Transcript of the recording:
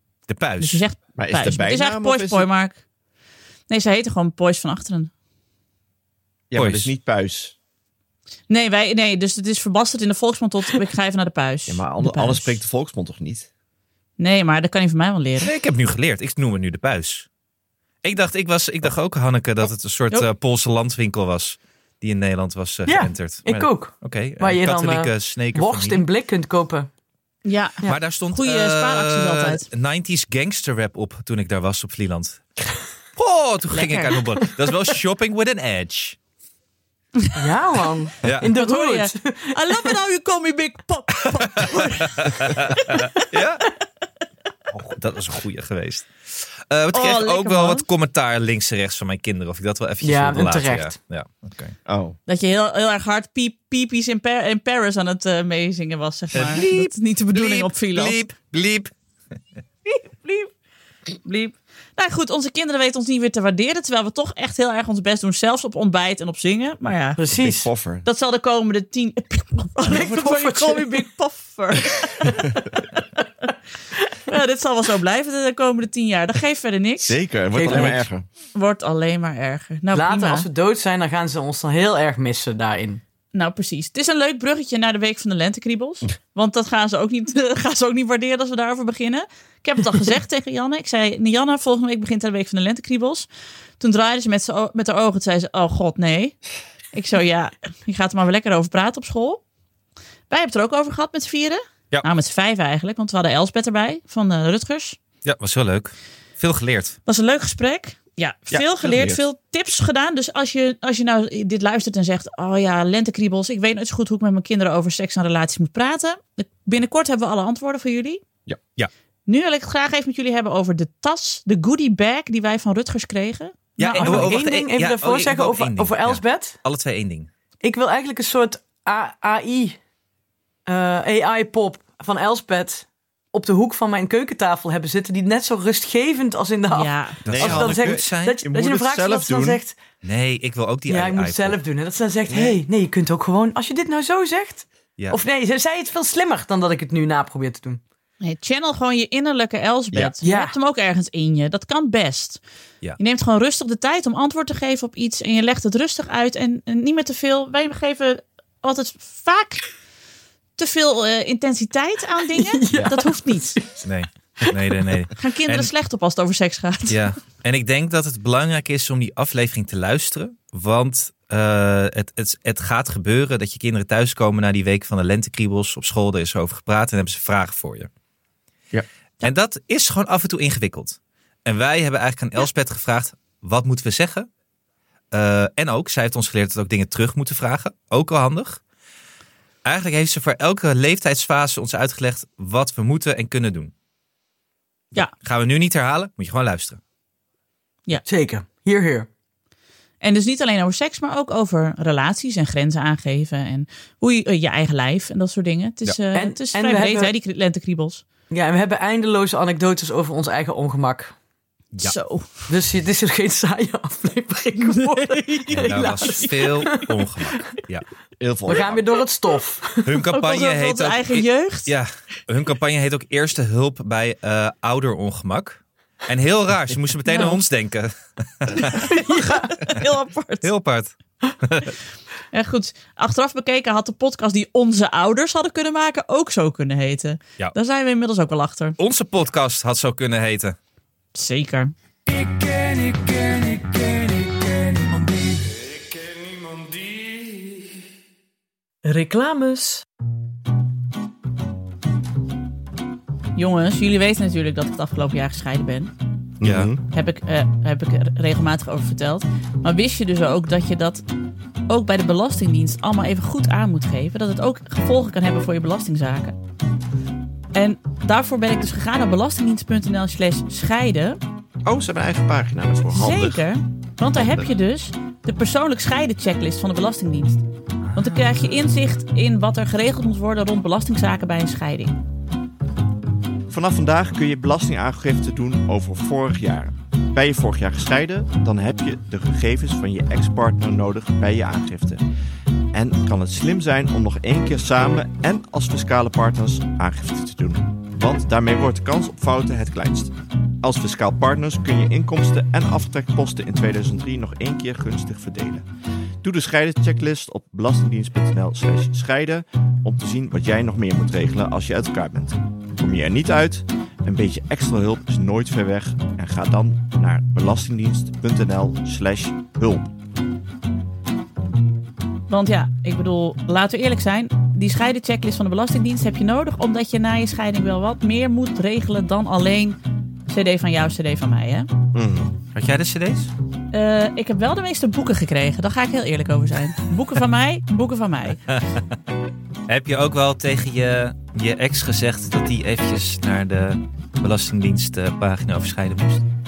De Dus puis. je zegt Maar is puis. het de Het is bijnaam eigenlijk of pois is poi, het... Mark. Nee, ze heten gewoon pois van achteren. Ja, maar Puis. dus niet puis. Nee, wij, nee, dus het is verbasterd in de volksmond tot ik ga even naar de puis. Ja, maar De ander- puis. anders spreekt de volksmond toch niet? Nee, maar dat kan je van mij wel leren. Nee, ik heb nu geleerd. Ik noem het nu de puis. Ik dacht, ik, was, ik dacht ook, Hanneke, dat het een soort Oh. eh, Poolse landwinkel was. Die in Nederland was eh, Ja, geënterd. Ik Maar- ook. Oké, een Waar je dan, katholieke eh, snekerfamilie. Worst in blik kunt kopen. Ja, Ja. Maar daar stond Goeie spaaracties altijd. 90s gangster rap op toen ik daar was op Vlieland. Oh, toen ging ik uit mijn bord. Dat is wel shopping with an edge. Ja, man. Ja. In de dat hoor je. hood. I love it how you call me big pop. Ja? Oh, goed, dat was een goeie geweest. Eh het Oh, kreeg lekker, ook wel man. wat commentaar links en rechts van mijn kinderen. Of ik dat wel eventjes Ja, wilde en laten. terecht. Ja, ja oké. Oh. Dat je heel, heel erg hard piep, piepies in, Pa- in Paris aan het eh, meezingen was, zeg maar. bliep, dat is niet de bedoeling Bliep, op Vlieland. bliep, bliep. bliep, bliep. Nou goed, onze kinderen weten ons niet weer te waarderen. Terwijl we toch echt heel erg ons best doen. Zelfs op ontbijt en op zingen. Maar ja, Big Precies. Poffer. dat zal de komende tien... Oh, Big Puffer, call me Big Puffer. ja, dit zal wel zo blijven de komende tien jaar. Dat geeft verder niks. Zeker, het wordt Zeker alleen maar niks. erger. Wordt alleen maar erger. Nou, Later, prima. als we dood zijn, dan gaan ze ons dan heel erg missen daarin. Nou, precies. Het is een leuk bruggetje naar de week van de lentekriebels. Want dat gaan ze ook niet, gaan ze ook niet waarderen als we daarover beginnen. Ik heb het al gezegd tegen Janne. Ik zei, Janne, volgende week begint de week van de lentekriebels. Toen draaide ze met, z'n o- met haar ogen. Toen zei ze, oh god, nee. Ik zo, ja, je gaat er maar weer lekker over praten op school. Wij hebben het er ook over gehad met z'n vieren. Ja. Nou, met z'n vijf eigenlijk. Want we hadden Elsbeth erbij van eh, Rutgers. Ja, was wel leuk. Veel geleerd. Was een leuk gesprek. Ja, Ja, veel geleerd, geleerd. veel tips gedaan. Dus als je, als je nou dit luistert en zegt: Oh ja, lentekriebels, ik weet nooit zo goed hoe ik met mijn kinderen over seks en relaties moet praten. Binnenkort hebben we alle antwoorden voor jullie. Ja. Ja. Nu wil ik het graag even met jullie hebben over de tas, de goodie bag die wij van Rutgers kregen. Ja, Nou, en- Mag ik oh, nog wacht, één eh, ding even ja, daarvoor oh, ik zeggen wil over, één ding, over ja. Elsbeth? Alle twee één ding. Ik wil eigenlijk een soort A- AI, eh, AI-pop van Elsbeth op de hoek van mijn keukentafel hebben zitten. Die net zo rustgevend als in de af. ja. Dat Nee, zou als Hanneke, wel zegt- goed zijn. Dat je, Je dat je moet een het vraag stelt zelf dat ze dan doen. zegt, Nee, ik wil ook die ja, ei- ik moet het iPod. zelf doen. En dat ze dan zegt, Nee. hey, nee, je kunt ook gewoon, als je dit nou zo zegt. Ja. Of nee, ze zei het veel slimmer dan dat ik het nu na probeer te doen. Nee, channel gewoon je innerlijke Elsbeth. Je Ja. hebt hem ook ergens in je. Dat kan best. Ja. Je neemt gewoon rustig de tijd om antwoord te geven op iets. En je legt het rustig uit. En, en niet meer te veel. Wij geven altijd vaak te veel eh, intensiteit aan dingen. Dat hoeft niet. Nee, nee, nee. nee. Gaan kinderen En- slecht op als het over seks gaat. Ja, en ik denk dat het belangrijk is om die aflevering te luisteren. Want eh, het, het, het gaat gebeuren dat je kinderen thuiskomen na die week van de lentekriebels. Op school, daar is er over gepraat en hebben ze vragen voor je. Ja. En dat is gewoon af en toe ingewikkeld. En wij hebben eigenlijk aan Elspeth gevraagd, wat moeten we zeggen? Eh, en ook, zij heeft ons geleerd dat we ook dingen terug moeten vragen. Ook wel handig. Eigenlijk heeft ze voor elke leeftijdsfase ons uitgelegd wat we moeten en kunnen doen. Ja. Gaan we nu niet herhalen, moet je gewoon luisteren. Zeker. Hier, hier. En dus niet alleen over seks, maar ook over relaties en grenzen aangeven. En hoe je eh, je eigen lijf en dat soort dingen. Het is, eh, En- het is en vrij we breed, hebben- hè, die kri- lentekriebels. Ja, en we hebben eindeloze anekdotes over ons eigen ongemak. Ja. Zo. Dus dit is er geen saaie aflevering geworden. En daar was Helaas. veel ongemak. Ja. Heel veel. We gaan weer door het stof. Hun Ook campagne onze, heet onze ook, eigen jeugd. ja, hun campagne heet ook Eerste Hulp bij eh ouderongemak. En heel raar, ze moesten meteen Nou. aan ons denken. Heel apart. Heel apart. En goed, achteraf bekeken had de podcast die onze ouders hadden kunnen maken ook zo kunnen heten. Ja. Daar zijn we inmiddels ook wel achter. Onze podcast had zo kunnen heten. Zeker. Reclames. Jongens, jullie weten natuurlijk dat ik het afgelopen jaar gescheiden ben. Ja. Heb ik, eh, heb ik er regelmatig over verteld. Maar wist je dus ook dat je dat ook bij de Belastingdienst allemaal even goed aan moet geven? Dat het ook gevolgen kan hebben voor je belastingzaken. En daarvoor ben ik dus gegaan naar belastingdienst.nl slash scheiden. Oh, ze hebben een eigen pagina daarvoor. Handig. Zeker, want daar heb Handig. je dus de persoonlijk scheiden checklist van de Belastingdienst. Want dan krijg je inzicht in wat er geregeld moet worden rond belastingzaken bij een scheiding. Vanaf vandaag kun je belastingaangifte doen over vorig jaar. Ben je vorig jaar gescheiden, dan heb je de gegevens van je ex-partner nodig bij je aangifte. En kan het slim zijn om nog één keer samen en als fiscale partners aangifte te doen. Want daarmee wordt de kans op fouten het kleinst. Als fiscaal partners kun je inkomsten en aftrekposten in 2003 nog één keer gunstig verdelen. Doe de scheiden checklist op belastingdienst.nl slash scheiden om te zien wat jij nog meer moet regelen als je uit elkaar bent. Kom je er niet uit? Een beetje extra hulp is nooit ver weg en ga dan naar belastingdienst.nl/slash hulp. Want ja, ik bedoel, laten we eerlijk zijn. Die scheidenchecklist van de Belastingdienst heb je nodig. Omdat je na je scheiding wel wat meer moet regelen dan alleen CD van jou, CD van mij. Hè? Had jij de cd's? Eh, ik heb wel de meeste boeken gekregen. Daar ga ik heel eerlijk over zijn. Boeken van mij, boeken van mij. Heb je ook wel tegen je, je ex gezegd dat die eventjes naar de Belastingdienst eh, pagina overschrijden moest?